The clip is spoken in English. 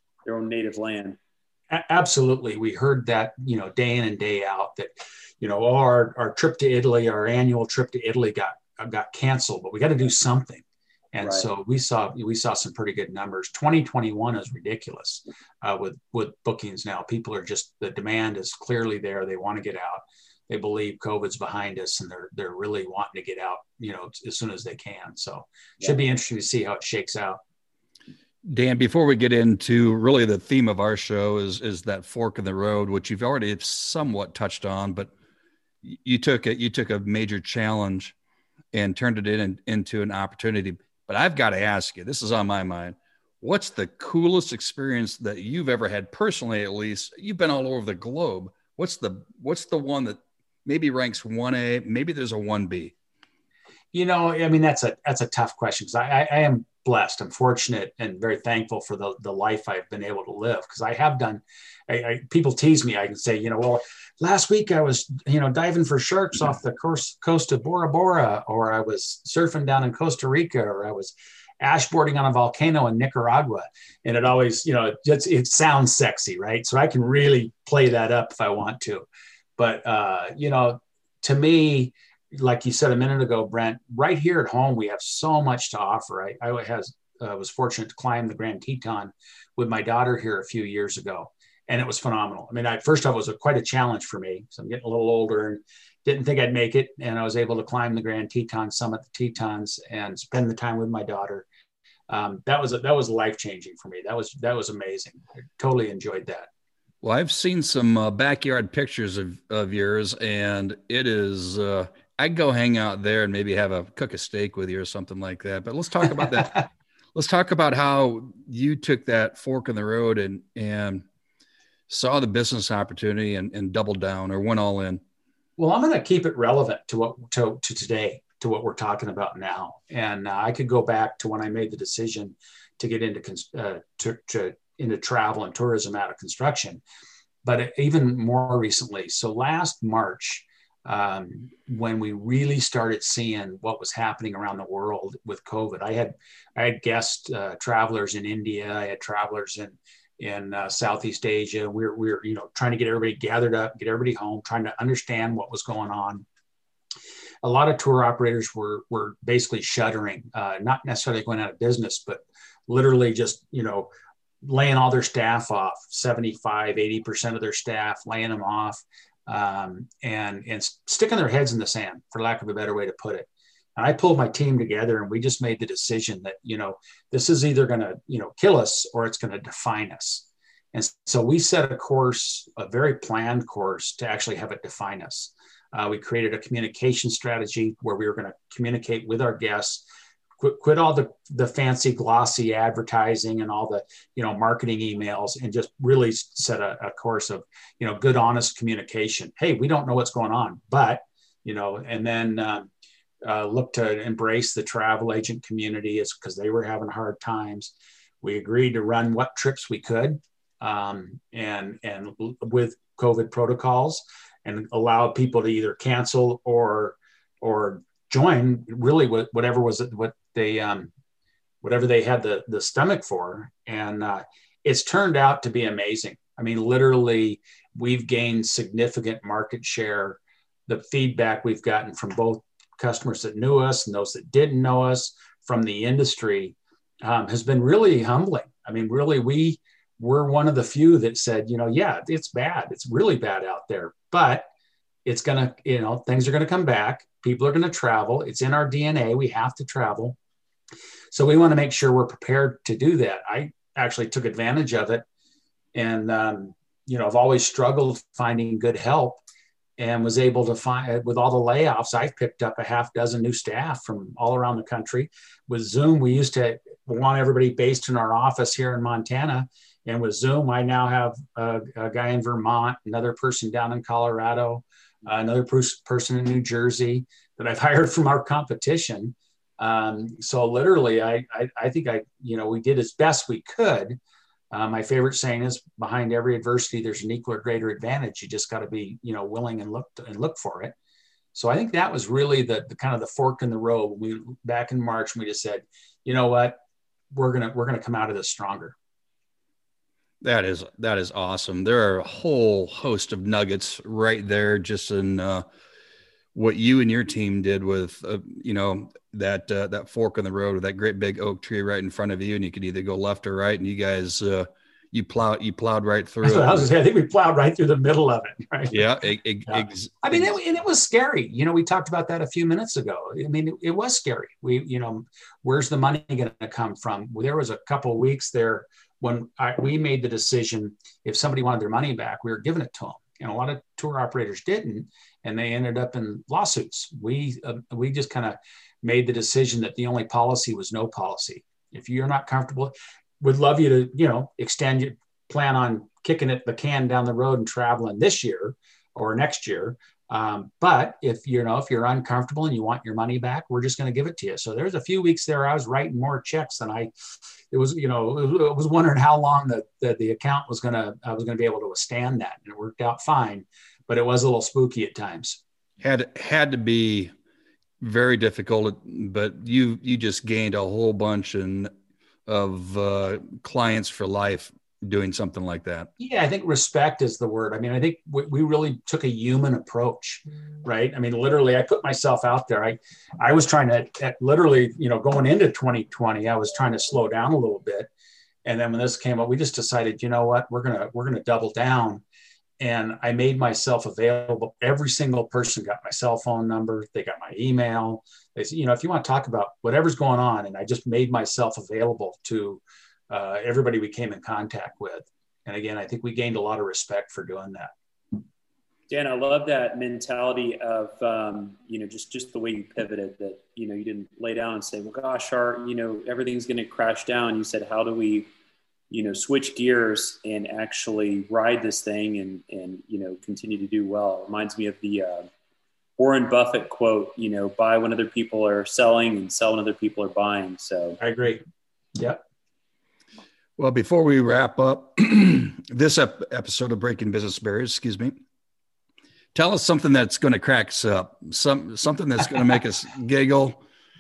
their own native land. Absolutely. We heard that you know day in and day out that you know our our trip to italy our annual trip to italy got got canceled but we got to do something. And right. so we saw we saw some pretty good numbers. 2021 is ridiculous uh, with with bookings now. People are just the demand is clearly there. They want to get out they believe COVID's behind us and they're they're really wanting to get out, you know, as soon as they can. So yeah. should be interesting to see how it shakes out. Dan, before we get into really the theme of our show is is that fork in the road, which you've already somewhat touched on, but you took it you took a major challenge and turned it in, into an opportunity. But I've got to ask you, this is on my mind. What's the coolest experience that you've ever had personally, at least? You've been all over the globe. What's the what's the one that maybe ranks 1A, maybe there's a 1B? You know, I mean, that's a that's a tough question because I, I, I, am blessed. I'm fortunate and very thankful for the, the life I've been able to live because I have done. I, I, people tease me. I can say, you know, well, last week I was, you know, diving for sharks off the coast, coast of Bora Bora, or I was surfing down in Costa Rica, or I was ashboarding on a volcano in Nicaragua. And it always, you know, it, it sounds sexy, right? So I can really play that up if I want to. But uh, you know, to me, like you said a minute ago, Brent, right here at home we have so much to offer. I, I has uh, was fortunate to climb the Grand Teton with my daughter here a few years ago, and it was phenomenal. I mean, I, first off, it was a, quite a challenge for me. So I'm getting a little older and didn't think I'd make it, and I was able to climb the Grand Teton, summit the Tetons, and spend the time with my daughter. Um, that was a, that was life changing for me. That was that was amazing. I totally enjoyed that. Well, I've seen some uh, backyard pictures of, of yours, and it is. Uh, I'd go hang out there and maybe have a cook a steak with you or something like that. But let's talk about that. let's talk about how you took that fork in the road and and saw the business opportunity and, and doubled down or went all in. Well, I'm going to keep it relevant to what to, to today, to what we're talking about now. And uh, I could go back to when I made the decision to get into uh, to, to into travel and tourism out of construction. But even more recently, so last March, um, when we really started seeing what was happening around the world with COVID, I had I had guest uh, travelers in India, I had travelers in in uh, Southeast Asia. We we're, we we're you know trying to get everybody gathered up, get everybody home, trying to understand what was going on. A lot of tour operators were were basically shuttering, uh, not necessarily going out of business, but literally just you know laying all their staff off 75 80% of their staff laying them off um, and and sticking their heads in the sand for lack of a better way to put it. And i pulled my team together and we just made the decision that you know this is either going to you know kill us or it's going to define us. And so we set a course a very planned course to actually have it define us. Uh, we created a communication strategy where we were going to communicate with our guests quit, quit all the, the fancy glossy advertising and all the, you know, marketing emails and just really set a, a course of, you know, good, honest communication. Hey, we don't know what's going on, but, you know, and then, um, uh, look to embrace the travel agent community is because they were having hard times. We agreed to run what trips we could um, and and with COVID protocols and allow people to either cancel or or join really whatever was what they um, whatever they had the the stomach for. And uh, it's turned out to be amazing. I mean literally we've gained significant market share. The feedback we've gotten from both customers that knew us and those that didn't know us from the industry um, has been really humbling. I mean really we we're one of the few that said, you know, yeah, it's bad. It's really bad out there, but it's going to, you know, things are going to come back. People are going to travel. It's in our DNA. We have to travel. So we want to make sure we're prepared to do that. I actually took advantage of it. And, um, you know, I've always struggled finding good help and was able to find, with all the layoffs, I've picked up a half dozen new staff from all around the country. With Zoom, we used to want everybody based in our office here in Montana and with Zoom, I now have a, a guy in Vermont, another person down in Colorado, uh, another pers- person in New Jersey that I've hired from our competition. Um, so literally, I, I, I think I you know we did as best we could. Uh, my favorite saying is, "Behind every adversity, there's an equal or greater advantage. You just got to be you know willing and look to, and look for it." So I think that was really the, the kind of the fork in the road. We back in March, we just said, you know what, we're gonna we're gonna come out of this stronger. That is that is awesome. There are a whole host of nuggets right there, just in uh, what you and your team did with, uh, you know, that uh, that fork in the road with that great big oak tree right in front of you, and you could either go left or right, and you guys uh, you plowed you plowed right through. That's what I was saying. I think we plowed right through the middle of it. Right. Yeah. It, it, yeah. Ex- I mean, it, and it was scary. You know, we talked about that a few minutes ago. I mean, it, it was scary. We, you know, where's the money going to come from? There was a couple weeks there when I, we made the decision, if somebody wanted their money back, we were giving it to them. And a lot of tour operators didn't, and they ended up in lawsuits. We uh, we just kind of made the decision that the only policy was no policy. If you're not comfortable, would love you to you know extend your plan on kicking it the can down the road and traveling this year or next year. Um, but if you know if you're uncomfortable and you want your money back, we're just going to give it to you. So there's a few weeks there I was writing more checks than I. It was you know it was wondering how long the the, the account was going to I was going to be able to withstand that, and it worked out fine. But it was a little spooky at times. Had had to be very difficult, but you you just gained a whole bunch and of uh, clients for life doing something like that? Yeah, I think respect is the word. I mean, I think we, we really took a human approach, right? I mean, literally, I put myself out there. I, I was trying to literally, you know, going into 2020, I was trying to slow down a little bit. And then when this came up, we just decided, you know what, we're gonna we're gonna double down. And I made myself available. Every single person got my cell phone number. They got my email. They said, you know, if you want to talk about whatever's going on, and I just made myself available to uh, everybody we came in contact with. And again, I think we gained a lot of respect for doing that. Dan, I love that mentality of um, you know just just the way you pivoted. That you know you didn't lay down and say, "Well, gosh, our you know everything's going to crash down." You said, "How do we, you know, switch gears and actually ride this thing and and you know continue to do well?" It reminds me of the uh, Warren Buffett quote. You know, buy when other people are selling and sell when other people are buying. So I agree. Yep. Well, before we wrap up this ep- episode of Breaking Business Barriers, excuse me, tell us something that's going to crack us up, some something that's going to make us giggle.